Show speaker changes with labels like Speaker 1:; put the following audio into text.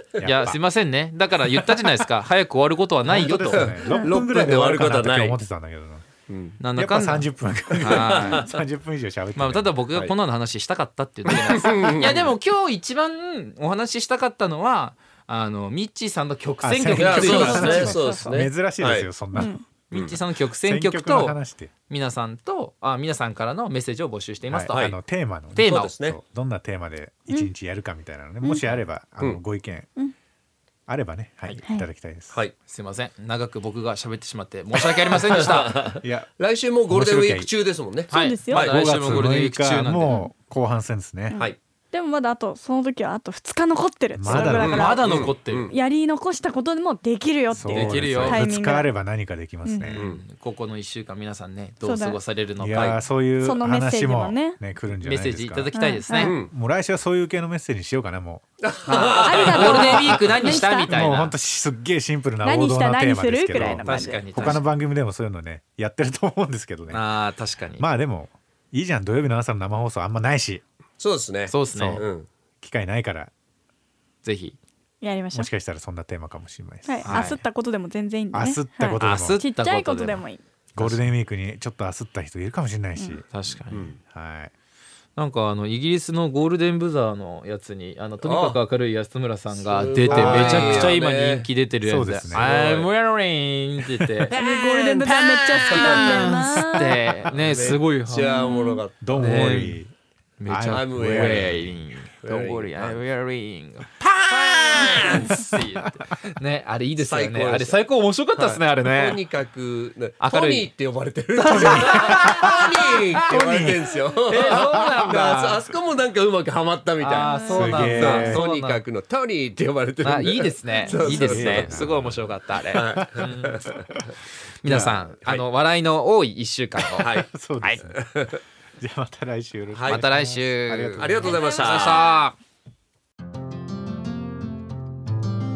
Speaker 1: ーいやすい
Speaker 2: ま
Speaker 1: ませんねだから言ったじゃないですか早く終わることはないよと。
Speaker 2: 6分ぐらいで終わるかなって今日思ってたんだけどな
Speaker 3: うん
Speaker 1: なん
Speaker 2: や
Speaker 1: だ
Speaker 2: っぱ
Speaker 1: かんだ。
Speaker 2: 30分
Speaker 1: はい
Speaker 2: 30分以上喋ってる
Speaker 1: まあ、ただ僕がこんなの話したかったっていうだけなんです、い、やでも今日一番お話ししたかったのはあのミッチーさんの曲選曲
Speaker 3: いや
Speaker 1: について
Speaker 3: そうで
Speaker 1: 話
Speaker 3: すねそうですね
Speaker 2: 珍しいですよそんな
Speaker 4: うん
Speaker 1: ミッチーさんの曲選曲
Speaker 2: の
Speaker 1: と
Speaker 2: 話って
Speaker 1: 皆さんとあ皆さんからのメッセージを募集していますと、
Speaker 2: はいあのテーマのね
Speaker 1: テーマ
Speaker 3: そうですね
Speaker 2: そうどんなテーマで一日やるかみたいなのねもしあればあ
Speaker 3: う
Speaker 2: の
Speaker 3: ん
Speaker 2: ご意見
Speaker 4: うん
Speaker 2: あればねはいい
Speaker 4: はい
Speaker 2: ただきたいです
Speaker 3: はい
Speaker 1: すいません長く僕が喋ってしまって申し訳ありませんでした
Speaker 2: いや
Speaker 3: 来週もゴールデンウィーク中ですもんね
Speaker 4: そうですよ
Speaker 1: はい、
Speaker 2: 5
Speaker 1: 来
Speaker 2: 月
Speaker 1: 週もゴールデンウィーク中
Speaker 2: 6日
Speaker 1: なんで
Speaker 2: もう後半戦ですね
Speaker 3: はい
Speaker 4: でもまだあとその時はあと2日残ってる
Speaker 2: まだ
Speaker 4: それぐらいから
Speaker 1: まだ残ってる、
Speaker 3: うん
Speaker 4: やり残したことでもできるよって
Speaker 2: そう
Speaker 4: い
Speaker 2: です
Speaker 4: う
Speaker 1: できるよ
Speaker 4: タイミング
Speaker 2: 2日あれば何かできますね
Speaker 3: う
Speaker 1: うんんここの1週間皆さんねどう過ごされるの
Speaker 2: い
Speaker 1: か
Speaker 2: やーそういう
Speaker 4: そのメッセージ
Speaker 2: 話
Speaker 4: も
Speaker 2: も
Speaker 4: ね
Speaker 2: ね来るんじゃ
Speaker 1: メッ
Speaker 2: ないで
Speaker 1: セージ
Speaker 2: す
Speaker 1: い
Speaker 2: か
Speaker 1: ただきたいですね、
Speaker 4: うん
Speaker 2: もう来週はそういう系のメッセージにしようかなもう
Speaker 4: ありがと
Speaker 1: ゴー
Speaker 4: う
Speaker 1: ルデンウィーク何したみたい
Speaker 2: もう
Speaker 1: な
Speaker 2: ほんとすっげえシンプルな王
Speaker 4: 何し
Speaker 2: 道
Speaker 4: た
Speaker 2: なテ
Speaker 4: 何
Speaker 2: ーマ
Speaker 4: す
Speaker 2: です
Speaker 4: る
Speaker 2: けど
Speaker 4: くらいの感じ
Speaker 1: 確かに
Speaker 2: 他の番組でもそういうのねやってると思うんですけどね
Speaker 1: あー確かに、
Speaker 2: まあでもいいじゃん土曜日の朝の生放送あんまないし
Speaker 3: そうですね
Speaker 1: そうですね
Speaker 3: うん
Speaker 2: 機会ないから
Speaker 1: ぜひ
Speaker 4: やりましょ
Speaker 2: もしかしたらそんなテーマかもしれないです、
Speaker 4: う
Speaker 1: は
Speaker 4: はいい焦ったことでも全然いいんでね
Speaker 2: 焦ったことでも、
Speaker 4: は
Speaker 1: あす
Speaker 4: いちっちゃいことでもいい
Speaker 2: ゴールデンウィークにちょっと焦った人いるかもしれないし、
Speaker 1: 確かに、
Speaker 2: はい
Speaker 1: なんかあのイギリスのゴールデンブザーのやつにあのとにかく明るい安村さんが出てめち
Speaker 3: すごい
Speaker 1: ゃくちゃ今人気出てるやつ
Speaker 2: そう
Speaker 1: で
Speaker 2: で
Speaker 1: 「
Speaker 2: すね
Speaker 1: I'm wearing」って言って 「
Speaker 4: ゴールデンブザーめっちゃ好きなんだよな
Speaker 1: ってねすごい
Speaker 3: じゃあおもろかっ
Speaker 2: どうも、
Speaker 1: ね
Speaker 2: worry
Speaker 1: めちゃ
Speaker 3: I'm
Speaker 1: wearing Don't worry I'm wearing パーンツって言ってねあれいいですよ
Speaker 3: 最高で
Speaker 1: ね
Speaker 3: した
Speaker 1: あれ最高面白かったですねあれ
Speaker 3: たと
Speaker 1: ね
Speaker 3: にかくね
Speaker 1: 明
Speaker 3: ト
Speaker 1: るい
Speaker 3: ニーって呼ばれてるトニーって呼ばれてるんですよ
Speaker 1: えそうなん
Speaker 3: あ あ
Speaker 1: だ
Speaker 3: そこもなんかうまくはまったみたい
Speaker 1: あ
Speaker 3: な
Speaker 1: そうなん
Speaker 2: すげ
Speaker 1: だ
Speaker 2: え
Speaker 3: とにかくのトニーって呼ばれてるん
Speaker 1: あいいですね
Speaker 3: そうそうそう
Speaker 1: いいですねすごい面白かったあれうん皆さんあの笑いの多い一週間をはい
Speaker 2: そうですね、 じゃあまた来週よろしくお願いし
Speaker 1: ま
Speaker 2: す
Speaker 1: た来週
Speaker 2: ありがとうございます
Speaker 3: ありがとう
Speaker 1: ありがとうござ
Speaker 3: ございまし
Speaker 1: いましたた